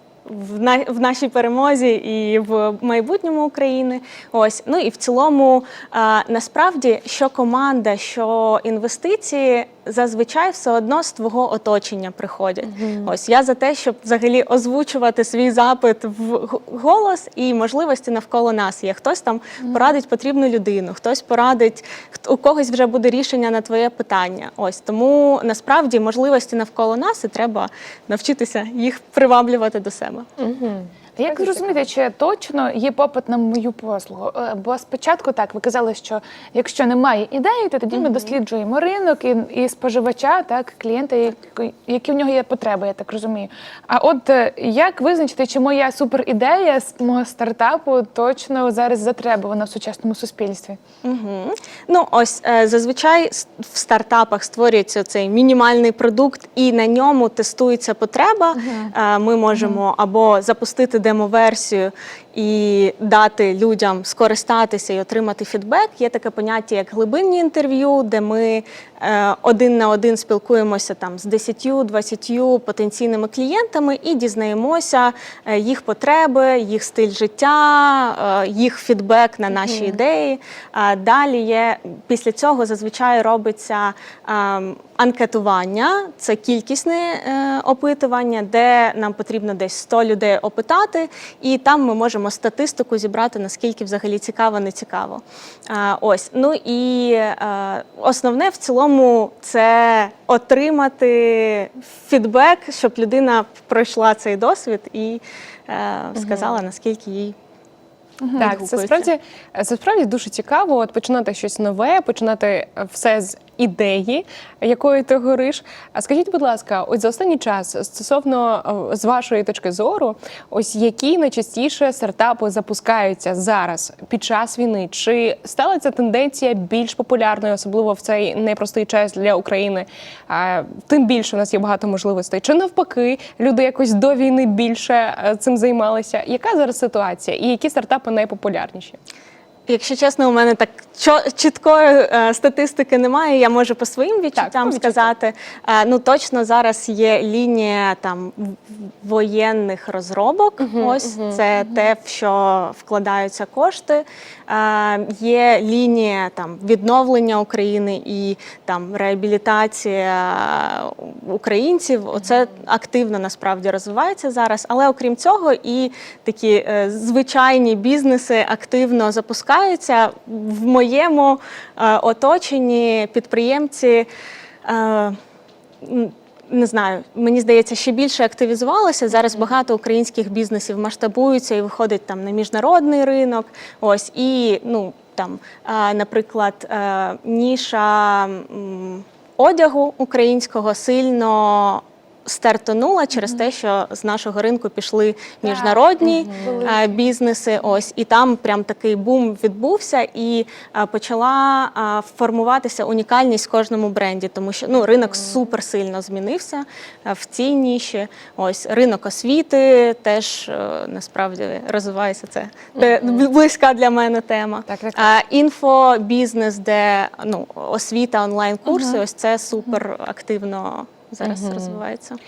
в, на, в нашій перемозі і в майбутньому України. Ось ну і в цілому, а, насправді, що команда, що інвестиції зазвичай все одно з твого оточення приходять. Ось я за те, щоб взагалі озвучувати свій запит в голос і можливості навколо нас є. Хтось там порадить потрібну людину, хтось порадить, у когось вже буде рішення на твоє питання. Ось тому насправді можливості навколо нас і треба навчитися їх приваблювати до себе. А Як ви розумієте, чи точно є попит на мою послугу? Е, Бо спочатку так ви казали, що якщо немає ідеї, то тоді ми досліджуємо ринок і, і споживача, так клієнта, які, в нього є потреби, я так розумію. А от е, як визначити, чи моя суперідея з мого стартапу точно зараз затребувана в сучасному суспільстві? Угу. Ну ось е, зазвичай в стартапах створюється цей мінімальний продукт, і на ньому тестується потреба. Е, Ми можемо або запустити демоверсію і дати людям скористатися і отримати фідбек. Є таке поняття, як глибинні інтерв'ю, де ми е, один на один спілкуємося там з 10-20 потенційними клієнтами і дізнаємося е, їх потреби, їх стиль життя, е, їх фідбек на наші ідеї. А Далі є після цього зазвичай робиться анкетування, це кількісне опитування, де нам потрібно десь 100 людей опитати, і там ми можемо статистику зібрати, наскільки взагалі цікаво, не цікаво. Ось ну і е, основне в цілому це отримати фідбек, щоб людина пройшла цей досвід і е, сказала, наскільки їй. Так, це справді це справді дуже цікаво. От починати щось нове, починати все з ідеї, якою ти гориш. А скажіть, будь ласка, ось за останній час стосовно е, з вашої точки зору, ось які найчастіше стартапи запускаються зараз під час війни? Чи стала ця тенденція більш популярною, особливо в цей непростий час для України? А, Тим більше у нас є багато можливостей. Чи навпаки, люди якось до війни більше е, цим займалися? Яка зараз ситуація? І які стартапи найпопулярніші? Якщо чесно, у мене так чіткої е, статистики немає. Я можу по своїм відчуттям відчуттям. сказати. Е, ну точно зараз є лінія там воєнних розробок. Ось це те, в що вкладаються кошти. Е, є лінія там відновлення України і там реабілітація українців. Оце активно насправді розвивається зараз. Але окрім цього, і такі звичайні бізнеси активно запускаються. В моєму е, оточенні підприємці. е, не знаю, мені здається, ще більше активізувалося. Зараз багато українських бізнесів масштабуються і виходять там на міжнародний ринок. Ось і ну там, е, наприклад, е, ніша одягу українського сильно. Стартонула через те, що з нашого ринку пішли міжнародні е, бізнеси. Ось і там прям такий бум відбувся, і е, почала е, формуватися унікальність в кожному бренді, тому що ну ринок супер сильно змінився е, в цій ніші. Ось ринок освіти теж е, насправді розвивається. Це те- близька для мене тема. Так, так, А, інфобізнес, де ну освіта, онлайн-курси, ось це супер активно зараз розвивається.